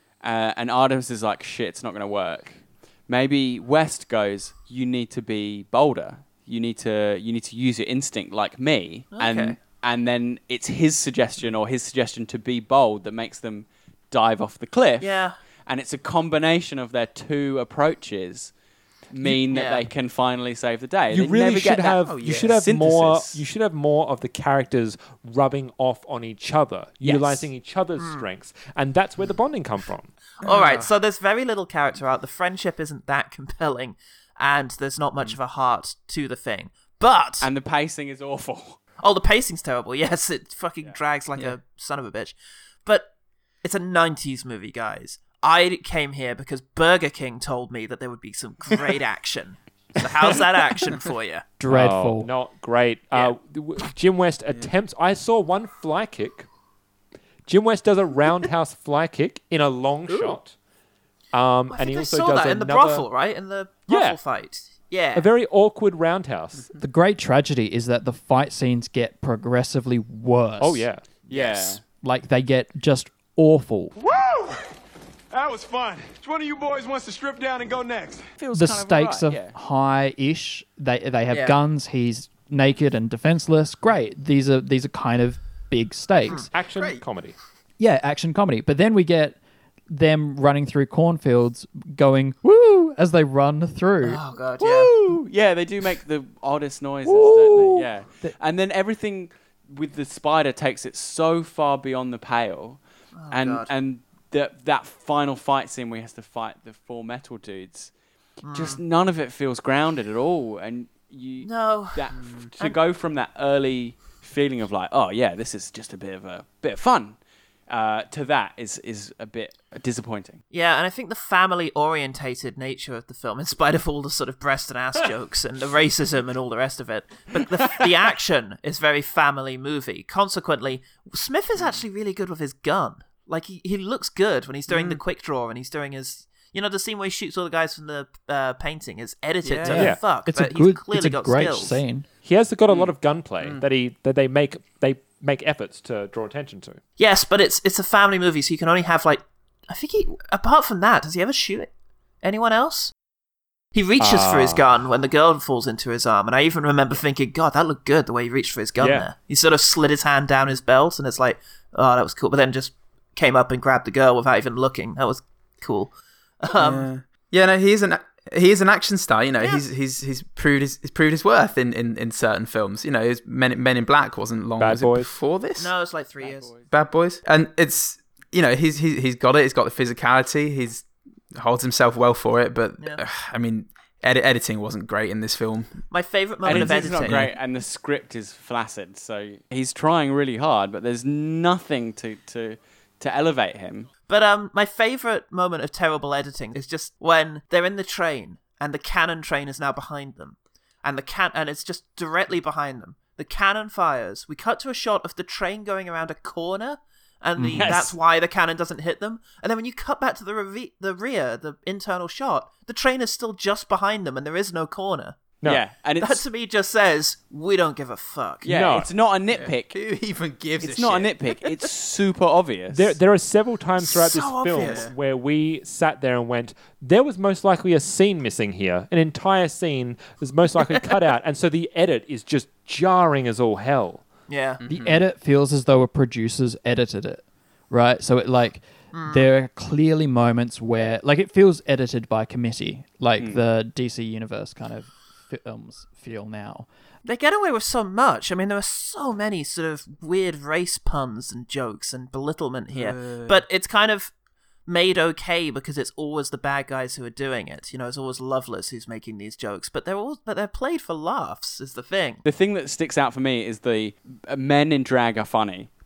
uh, and Artemis is like, "Shit, it's not going to work." Maybe West goes, "You need to be bolder. You need to you need to use your instinct like me." And Okay. and then it's his suggestion or his suggestion to be bold that makes them dive off the cliff. Yeah. And it's a combination of their two approaches mean that Yeah. they can finally save the day. you They really never should get that- have Oh, you yeah. should have more Synthesis. you should have more of the characters rubbing off on each other Yes. utilizing each other's strengths and that's where the bonding come from All right, so there's very little character out. The friendship isn't that compelling, and there's not much of a heart to the thing. But and the pacing is awful. Oh, the pacing's terrible. Yes, it fucking drags like a son of a bitch. But it's a 90s movie, guys. I came here because Burger King told me that there would be some great action. So how's that action for you? Dreadful. Oh, not great uh, w- jim west attempts i saw one fly kick jim west does a roundhouse fly kick in a long shot um, I and think he I also saw does that another, in the brothel, right? In the brothel Yeah. fight. Yeah. a very awkward roundhouse Mm-hmm. The great tragedy is that the fight scenes get progressively worse. oh yeah Yes. like they get just awful. Woo! That was fun. Which one of you boys wants to strip down and go next? the stakes right, are yeah. high-ish. They they have Yeah. guns. He's naked and defenseless. Great. These are these are kind of big stakes. Hmm. action comedy Yeah, action comedy. But then we get them running through cornfields, going woo as they run through. oh, God, yeah. Woo! Yeah, they do make the oddest noises, don't they? Yeah. And then everything with the spider takes it so far beyond the pale. and and that that final fight scene where he has to fight the four metal dudes, just none of it feels grounded at all. And you No. that Hmm. to go from that early feeling of like, oh yeah, this is just a bit of a bit of fun uh, to that is is a bit disappointing. Yeah, and I think the family orientated nature of the film, in spite of all the sort of breast and ass jokes and the racism and all the rest of it, but the, the action is very family movie. Consequently, Smith is actually really good with his gun. Like, he, he looks good when he's doing the quick draw and he's doing his. You know, the scene where he shoots all the guys from the uh, painting is edited to Yeah. the fuck, It's but a he's good, clearly it's a got great skills. scene. He has got a Mm. lot of gunplay that he that they make they make efforts to draw attention to. Yes, but it's it's a family movie, so you can only have like I think he apart from that, does he ever shoot it? Anyone else? He reaches for his Ah. gun when the girl falls into his arm, and I even remember thinking, God, that looked good the way he reached for his gun Yeah. there. He sort of slid his hand down his belt and it's like, Oh, that was cool but then just came up and grabbed the girl without even looking. That was cool. Um Yeah, no, he is an he is an action star. You know, he's he's he's proved his he's proved his worth in, in, in certain films. You know, his Men Men in Black wasn't long Bad was Boys. it before this. No, it's like three years. Bad Boys, and it's you know he's he's he's got it. He's got the physicality. He's holds himself well for it. But Yeah. ugh, I mean, edit, editing wasn't great in this film. My favourite And moment of it's editing. not great, and the script is flaccid. So he's trying really hard, but there's nothing to to to elevate him. But um, my favorite moment of terrible editing is just when they're in the train and the cannon train is now behind them, and the can and it's just directly behind them. The cannon fires. We cut to a shot of the train going around a corner, and the, Yes. that's why the cannon doesn't hit them. And then when you cut back to the reve- the rear, the internal shot, the train is still just behind them, and there is no corner. No. Yeah, and it's That to me just says we don't give a fuck. yeah, No. it's not a nitpick. Who even gives? It's not a nitpick. It's super obvious. There, there are several times throughout this So film obvious. where we sat there and went, there was most likely a scene missing here. An entire scene is most likely cut out. And so the edit is just jarring as all hell. Yeah. Mm. The edit feels as though a producer's edited it, right? So it like Hmm. there are clearly moments where like it feels edited by committee, like Hmm. the DC universe kind of films feel now. they get away with so much. I mean, there are so many sort of weird race puns and jokes and belittlement here, but it's kind of made okay because it's always the bad guys who are doing it. You know, it's always Loveless who's making these jokes, but they're all but they're played for laughs is the thing. the thing that sticks out for me is the uh, men in drag are funny.